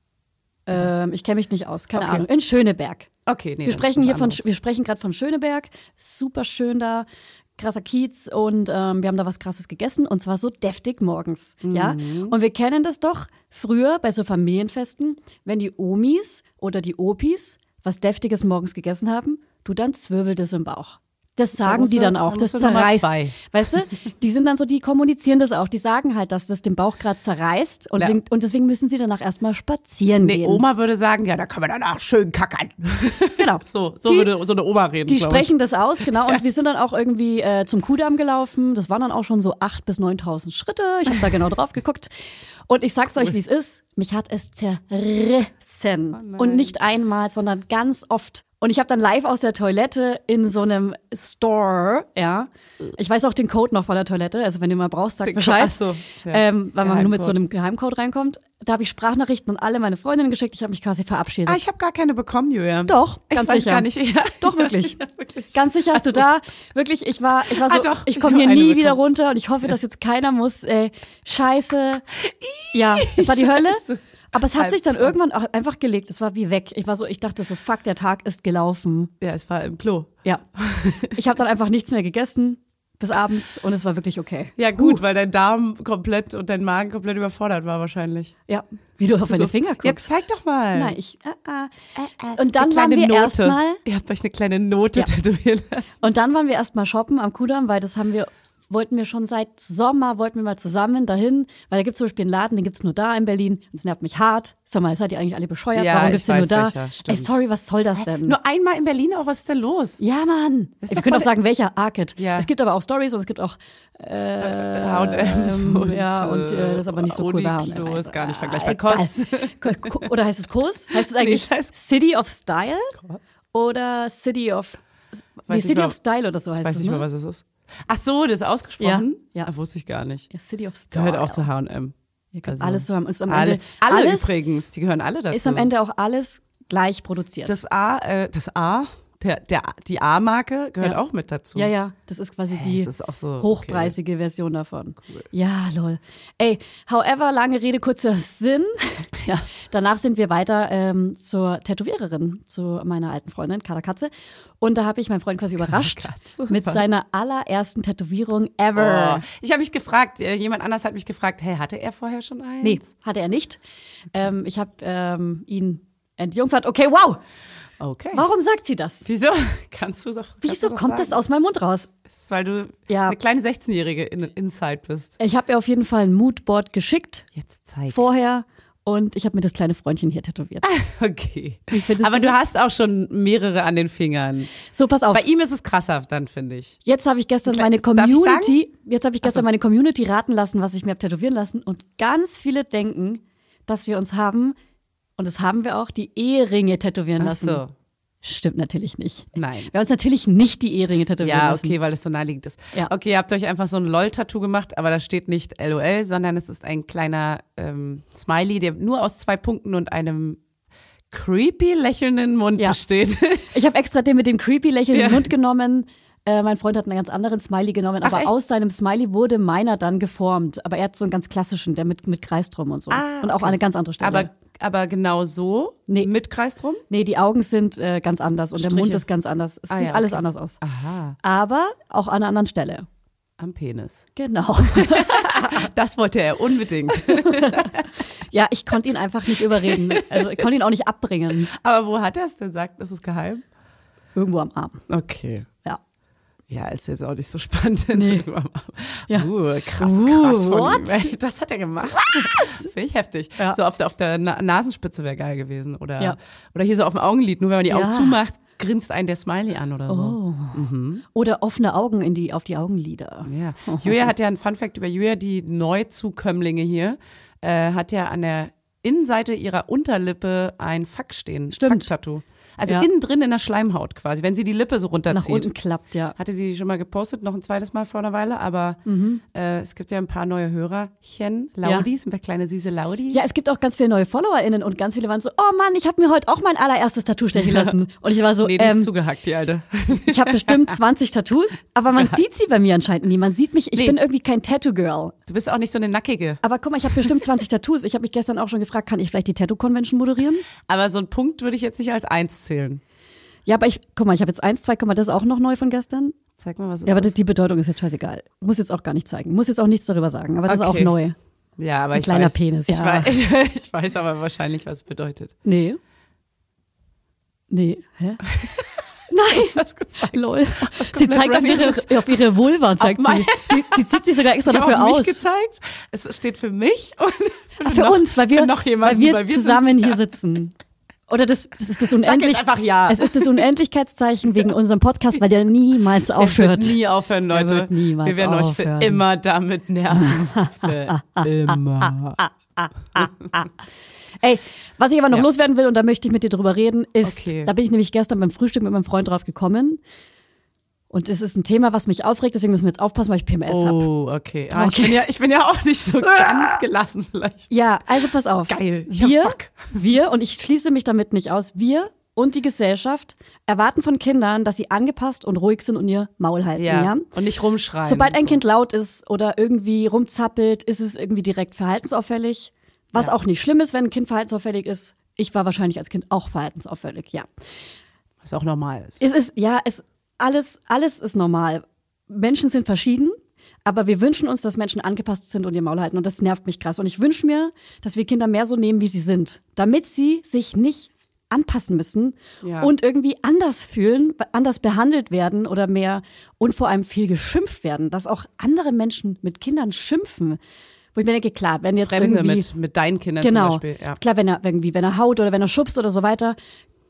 Ähm, ich kenne mich nicht aus, keine Okay. Ahnung. In Schöneberg. Okay, nee. wir das sprechen hier von, wir sprechen gerade von Schöneberg, super schön da, krasser Kiez und ähm, wir haben da was Krasses gegessen und zwar so deftig morgens, ja. Mhm. Und wir kennen das doch früher bei so Familienfesten, wenn die Omis oder die Opis was deftiges morgens gegessen haben, du dann zwirbelt es im Bauch. Das sagen musst die dann da auch, musst das zerreißt. Weißt du, die sind dann so, die kommunizieren das auch, die sagen halt, dass das den Bauch gerade zerreißt und, Ja. deswegen, und deswegen müssen sie danach erstmal spazieren Nee, gehen. Oma würde sagen, ja, da kann man danach schön kackern. Genau. So, so Die- würde so eine Oma reden. Die sprechen das aus, genau. Und wir sind dann auch irgendwie äh, zum Kudamm gelaufen. Das waren dann auch schon so 8.000 bis 9.000 Schritte. Ich habe da genau drauf geguckt. Und ich sag's euch, wie es ist. Mich hat es zerrissen. und nicht einmal, sondern ganz oft. Und ich habe dann live aus der Toilette in so einem Store, ja. Ich weiß auch den Code noch von der Toilette. Also wenn du mal brauchst, sag Den Bescheid. So, ja. ähm, weil man nur mit so einem Geheimcode reinkommt. Da habe ich Sprachnachrichten und alle meine Freundinnen geschickt. Ich habe mich quasi verabschiedet. Ah, ich habe gar keine bekommen, Julia. Doch, ich ganz weiß sicher. gar nicht. Ja. Doch, wirklich. Ja, wirklich. Ganz sicher hast du da, wirklich, ich war, ich war so, Ah, doch, ich komme hier nie bekommen. wieder runter und ich hoffe, dass jetzt keiner muss, ey, scheiße. Ja, es war die Hölle. Aber es hat sich dann irgendwann auch einfach gelegt. Es war wie weg. Ich war so, ich dachte so, fuck, der Tag ist gelaufen. Ja, es war im Klo. Ja. Ich habe dann einfach nichts mehr gegessen bis abends und es war wirklich okay. Ja, gut, weil dein Darm komplett und dein Magen komplett überfordert war wahrscheinlich. Ja. Wie du auf meine So, Finger guckst. Jetzt zeig doch mal. Nein, ich, äh, äh. Und dann waren wir erstmal Ihr habt euch eine kleine Note Ja. tätowieren lassen. Und dann waren wir erstmal shoppen am Kudamm, weil das haben wir, wollten wir schon seit Sommer, wollten wir mal zusammen dahin, weil da gibt's zum Beispiel einen Laden, den gibt's nur da in Berlin. Das nervt mich hart. Sag mal, seid ihr eigentlich alle bescheuert? Ja, Warum ich gibt's den nur weiß da? welcher, Ey, sorry, was soll das denn? Nur einmal in Berlin auch, was ist denn los? ja, Mann. Ist Wir doch können auch sagen, welcher Arcade. Ja. Es gibt aber auch Stories und es gibt auch H&M ähm, ja, und äh, das ist aber nicht so cool bei Unikino H&M. ist gar nicht Ah, vergleichbar. egal. Kost. Ko- Ko- Oder heißt es Kurs? Heißt es eigentlich es heißt- City of Style Kost? oder City of Nee, Weiß nicht City mal- of Style oder so heißt Weiß es, nicht ne? mehr, was es ist. Ach so, das ist ausgesprochen? Ja, ja. Ah, wusste ich gar nicht. Ja, City of Style. Gehört auch zu H&M. Also, alles so haben. Ist am Alle, Ende alle alles übrigens, die gehören alle dazu. ist am Ende auch alles gleich produziert. Das A, äh, das A, der, der, die A-Marke gehört Ja. auch mit dazu. ja, ja, das ist quasi die das ist so, hochpreisige Version davon. Ja, lol. Ey, however, lange Rede, kurzer Sinn. Ja. Danach sind wir weiter ähm, zur Tätowiererin, zu meiner alten Freundin, Carla Katze. Und da habe ich meinen Freund quasi überrascht Katze. mit seiner allerersten Tätowierung ever. Oh. Ich habe mich gefragt, äh, jemand anders hat mich gefragt, hey, hatte er vorher schon eins? Nee, hatte er nicht. Ähm, ich habe ähm, ihn entjungfert. Okay, wow. Okay. Warum sagt sie das? Wieso? Kannst du doch. kannst Wieso du doch kommt sagen. das aus meinem Mund raus? Ist, weil du Ja. eine kleine 16-Jährige in Inside bist. Ich habe ihr auf jeden Fall ein Moodboard geschickt Jetzt zeig. vorher und ich habe mir das kleine Freundchen hier tätowiert. Okay. Aber du du hast auch schon mehrere an den Fingern. So, pass auf. Bei ihm ist es krasser, dann finde ich. Jetzt habe ich gestern meine Community, jetzt habe ich gestern so. meine Community raten lassen, was ich mir hab tätowieren lassen und ganz viele denken, dass wir uns haben und das haben wir auch die Eheringe tätowieren Ach lassen. so. Stimmt natürlich nicht. Nein. Wir haben uns natürlich nicht die Eheringe tätowieren Ja, lassen. okay, weil es so naheliegend ist. Ja. Okay, ihr habt euch einfach so ein LOL-Tattoo gemacht, aber da steht nicht LOL, sondern es ist ein kleiner ähm, Smiley, der nur aus zwei Punkten und einem creepy lächelnden Mund Ja. besteht. Ich habe extra den mit dem creepy Lächeln Ja. Mund genommen. Äh, mein Freund hat einen ganz anderen Smiley genommen, Ach, aber echt? aus seinem Smiley wurde meiner dann geformt. Aber er hat so einen ganz klassischen, der mit, mit Kreis drum und so. Ah, und auch okay. eine ganz andere Stelle. aber, aber genau so, Nee. mit Kreis drum? nee, die Augen sind äh, ganz anders und der Striche. Mund ist ganz anders. Es Ah, sieht ja, alles okay. anders aus. Aha, Aber auch an einer anderen Stelle. am Penis. Genau. Das wollte er unbedingt. ja, ich konnte ihn einfach nicht überreden. Also ich konnte ihn auch nicht abbringen. aber wo hat er es denn gesagt? Das ist geheim? Irgendwo am Arm. Okay. Ja. Ist jetzt auch nicht so spannend. Nee. Ja. Uh, krass, Uh, krass von what? ihm. Das hat er gemacht. Was? Finde ich heftig. Ja. So auf der, auf der Na Nasenspitze wäre geil gewesen. Oder, Ja. oder hier so auf dem Augenlid. Nur wenn man die Augen zumacht, grinst einen der Smiley an oder so. Oder offene Augen in die, auf die Augenlider. Ja. Julia hat ja ein Funfact über Julia, die Neuzukömmlinge hier, äh, hat ja an der Innenseite ihrer Unterlippe ein Fuck stehen. Stimmt. Fuck-Tattoo. Also Ja. innen drin in der Schleimhaut quasi, wenn sie die Lippe so Nach runterzieht. unten klappt, ja. Hatte sie schon mal gepostet, noch ein zweites Mal vor einer Weile, aber Mhm. äh, es gibt ja ein paar neue Hörerchen, Laudis, ein paar kleine süße Laudis. Ja, es gibt auch ganz viele neue FollowerInnen und ganz viele waren so, oh Mann, ich habe mir heute auch mein allererstes Tattoo stechen lassen. Und ich war so, nee, die ähm, ist zugehackt, die alte. ich habe bestimmt 20 Tattoos, aber man sieht sie bei mir anscheinend nie. Man sieht mich, ich Nee. bin irgendwie kein Tattoo-Girl. Du bist auch nicht so eine Nackige. Aber guck mal, ich habe bestimmt 20 Tattoos. Ich habe mich gestern auch schon gefragt, kann ich vielleicht die Tattoo-Convention moderieren? Aber so ein Punkt würde ich jetzt nicht als eins zählen. Ja, aber ich, guck mal, ich habe jetzt eins, zwei, guck mal, das ist auch noch neu von gestern. Zeig mal, was ist Ja, aber das? die Bedeutung ist jetzt scheißegal. Muss jetzt auch gar nicht zeigen. Muss jetzt auch nichts darüber sagen, aber das ist Okay. auch neu. Ja, aber Ein ich kleiner weiß, Penis, ich, ja. weiß, ich, weiß aber wahrscheinlich, was es bedeutet. Nee. Nee, hä? Nein, Das gezeigt. lol. Sie komplett zeigt auf ihre, auf ihre Vulva, zeigt mein- sie. sie. Sie zieht sich sogar extra Ich habe dafür auf mich aus. gezeigt. Es steht für mich und für, Ach, für noch, uns, weil wir, für noch jemanden, weil wir zusammen hier sitzen. Oder das, das ist das Unendlich. einfach ja. Es ist das Unendlichkeitszeichen wegen unserem Podcast, weil der niemals Der aufhört. wird nie aufhören, Der Leute. wird niemals wir werden euch aufhören. für immer damit nerven. für immer. Ey, was ich aber noch Ja. loswerden will, und da möchte ich mit dir drüber reden, ist, Okay. da bin ich nämlich gestern beim Frühstück mit meinem Freund drauf gekommen. Und es ist ein Thema, was mich aufregt, deswegen müssen wir jetzt aufpassen, weil ich PMS habe. Oh, okay. Ah, Ich, Okay. bin ja, ich bin ja auch nicht so ganz gelassen vielleicht. Ja, also pass auf. Geil, ich Wir, wir, und ich schließe mich damit nicht aus, wir und die Gesellschaft erwarten von Kindern, dass sie angepasst und ruhig sind und ihr Maul halten. Ja. Ja. Und nicht rumschreien. Sobald ein so. Kind laut ist oder irgendwie rumzappelt, ist es irgendwie direkt verhaltensauffällig. Was Ja. auch nicht schlimm ist, wenn ein Kind verhaltensauffällig ist. Ich war wahrscheinlich als Kind auch verhaltensauffällig, ja. Was auch normal ist. Es ist, ja, es, alles, alles ist normal. Menschen sind verschieden, aber wir wünschen uns, dass Menschen angepasst sind und ihr Maul halten. Und das nervt mich krass. Und ich wünsche mir, dass wir Kinder mehr so nehmen, wie sie sind, damit sie sich nicht anpassen müssen Ja. und irgendwie anders fühlen, anders behandelt werden oder mehr und vor allem viel geschimpft werden, dass auch andere Menschen mit Kindern schimpfen. Wo ich mir denke, klar, wenn jetzt Fremde irgendwie mit, mit deinen Kindern genau. zum Beispiel. Ja. Klar, wenn er irgendwie, wenn er haut oder wenn er schubst oder so weiter.